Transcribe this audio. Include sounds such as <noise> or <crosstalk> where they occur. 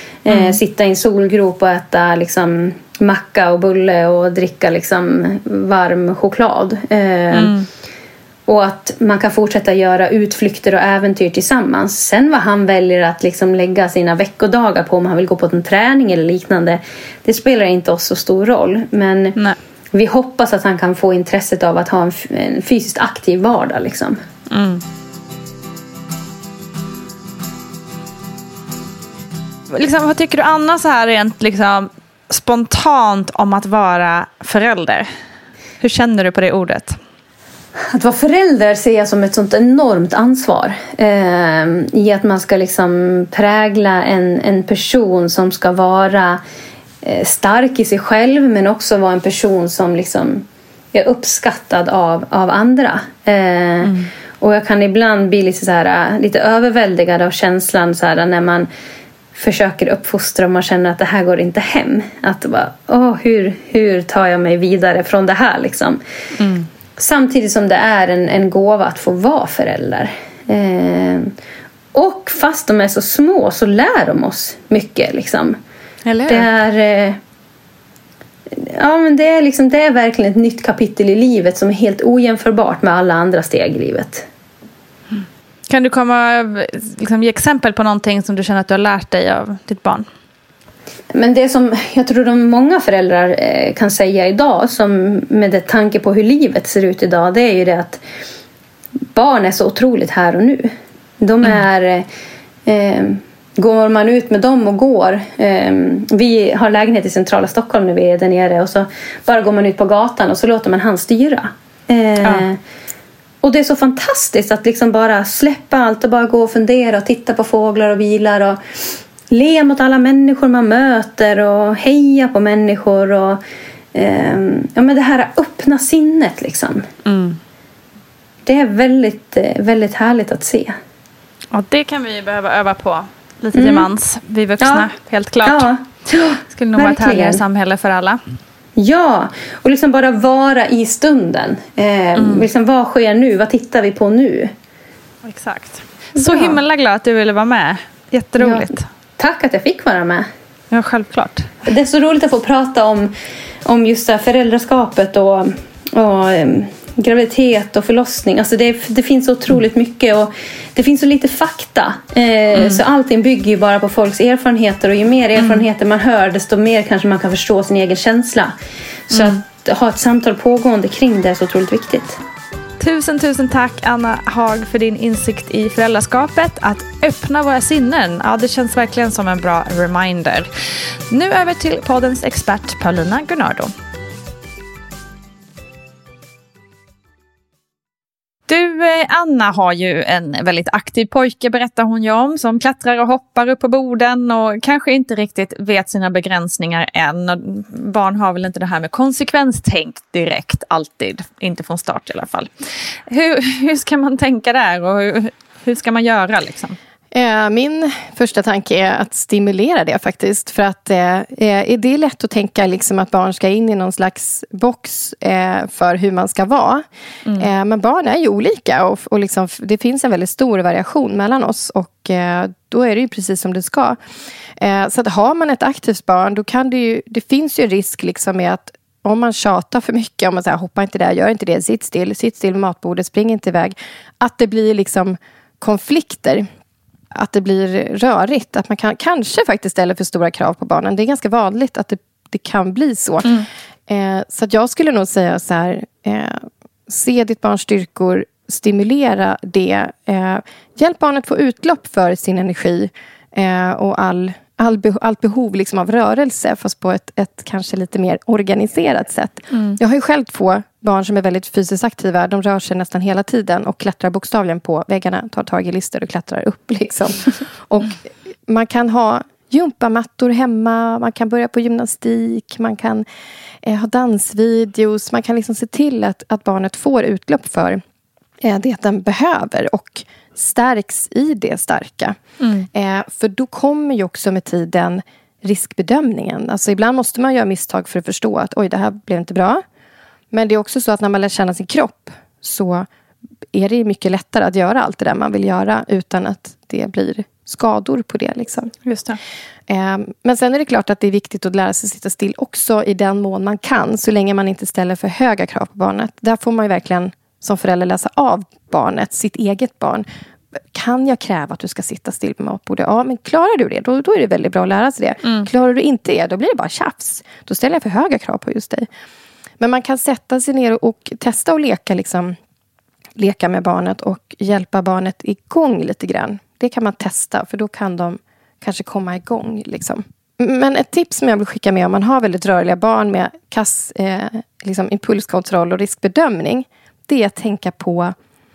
Eh, sitta i en solgrop och äta liksom, macka och bulle och dricka liksom, varm choklad. Eh, mm. Och att man kan fortsätta göra utflykter och äventyr tillsammans. Sen vad han väljer att liksom lägga sina veckodagar på, om han vill gå på en träning eller liknande, det spelar inte oss så stor roll. Men Nej. vi hoppas att han kan få intresset av att ha en, en fysiskt aktiv vardag. Liksom. Mm. Liksom, vad tycker du Anna så här rent liksom, spontant om att vara förälder? Hur känner du på det ordet? Att vara förälder ser jag som ett sånt enormt ansvar. Eh, I att man ska liksom prägla en, en person som ska vara eh, stark i sig själv men också vara en person som liksom är uppskattad av, av andra. Eh, mm. Och jag kan ibland bli lite, så här, lite överväldigad av känslan så här, när man försöker uppfostra och man känner att det här går inte hem. Att bara, åh, hur, hur tar jag mig vidare från det här liksom? Mm. Samtidigt som det är en, en gåva att få vara förälder. Eh, och fast de är så små så lär de oss mycket. Liksom. Eller Det är, eh, ja, men det, är liksom, det är verkligen ett nytt kapitel i livet som är helt ojämförbart med alla andra steg i livet. Kan du komma, liksom, ge exempel på någonting som du känner att du har lärt dig av ditt barn? Men det som jag tror de många föräldrar eh, kan säga idag, som med det tanke på hur livet ser ut idag, det är ju det att barn är så otroligt här och nu. De mm. är... Eh, går man ut med dem och går. Eh, vi har lägenhet i centrala Stockholm när vi är där nere och så bara går man ut på gatan och så låter man han styra. Eh, ja. Och det är så fantastiskt att liksom bara släppa allt och bara gå och fundera och titta på fåglar och bilar och le mot alla människor man möter och heja på människor. Och, eh, ja, men det här öppna sinnet liksom. Mm. Det är väldigt, eh, väldigt härligt att se. Ja, det kan vi behöva öva på lite till mm. mans, vi vuxna, ja. helt klart. Ja. skulle nog vara ett härligare samhälle för alla. Ja, och liksom bara vara i stunden. Eh, mm. liksom, vad sker nu? Vad tittar vi på nu? Exakt. Så ja. himla glad att du ville vara med. Jätteroligt. Ja. Tack att jag fick vara med. Ja, självklart. Det är så roligt att få prata om, om just föräldraskapet och, och um, graviditet och förlossning. Alltså det, det finns så otroligt mycket och det finns så lite fakta. Eh, mm. Så allting bygger ju bara på folks erfarenheter och ju mer mm. erfarenheter man hör desto mer kanske man kan förstå sin egen känsla. Så mm. att ha ett samtal pågående kring det är så otroligt viktigt. Tusen, tusen tack Anna Hag för din insikt i föräldraskapet. Att öppna våra sinnen, ja det känns verkligen som en bra reminder. Nu över till poddens expert Paulina Gunnardo. Du, eh, Anna har ju en väldigt aktiv pojke berättar hon ju om som klättrar och hoppar upp på borden och kanske inte riktigt vet sina begränsningar än. Och barn har väl inte det här med konsekvenstänk direkt alltid, inte från start i alla fall. Hur, hur ska man tänka där och hur, hur ska man göra liksom? Eh, min första tanke är att stimulera det faktiskt. För att eh, eh, det är lätt att tänka liksom att barn ska in i någon slags box för hur man ska vara. Mm. Men barn är ju olika och, och liksom, det finns en väldigt stor variation mellan oss. Och då är det ju precis som det ska. Så att har man ett aktivt barn, då kan det ju... Det finns ju risk liksom med att om man tjatar för mycket, om man säger hoppa inte där, gör inte det, sitt still, sitt still vid matbordet, spring inte iväg. Att det blir liksom konflikter att det blir rörigt. Att man kan, kanske faktiskt ställer för stora krav på barnen. Det är ganska vanligt att det, det kan bli så. Mm. Eh, så jag skulle nog säga så här, eh, se ditt barns styrkor, stimulera det. Eh, hjälp barnet få utlopp för sin energi eh, och all all be allt behov liksom av rörelse fast på ett, ett kanske lite mer organiserat sätt. Mm. Jag har ju själv två barn som är väldigt fysiskt aktiva. De rör sig nästan hela tiden och klättrar bokstavligen på väggarna. Tar tag i lister och klättrar upp. <laughs> Liksom. och man kan ha gympamattor hemma, man kan börja på gymnastik, man kan eh, ha dansvideos. Man kan liksom se till att, att barnet får utlopp för eh, det den behöver. Och stärks i det starka. Mm. Eh, för då kommer ju också med tiden riskbedömningen. Alltså ibland måste man göra misstag för att förstå att oj, det här blev inte bra. Men det är också så att när man lär känna sin kropp så är det mycket lättare att göra allt det där man vill göra utan att det blir skador på det. Liksom. Just det. Eh, men sen är det klart att det är viktigt att lära sig sitta still också i den mån man kan. Så länge man inte ställer för höga krav på barnet. Där får man verkligen som förälder läsa av barnet, sitt eget barn. Kan jag kräva att du ska sitta still på matbordet? Ja, men klarar du det, då, då är det väldigt bra att lära sig det. Mm. Klarar du inte det, då blir det bara tjafs. Då ställer jag för höga krav på just dig. Men man kan sätta sig ner och testa att leka, liksom, leka med barnet och hjälpa barnet igång lite grann. Det kan man testa, för då kan de kanske komma igång. Liksom. Men ett tips som jag vill skicka med om man har väldigt rörliga barn med kass eh, liksom impulskontroll och riskbedömning det är att tänka på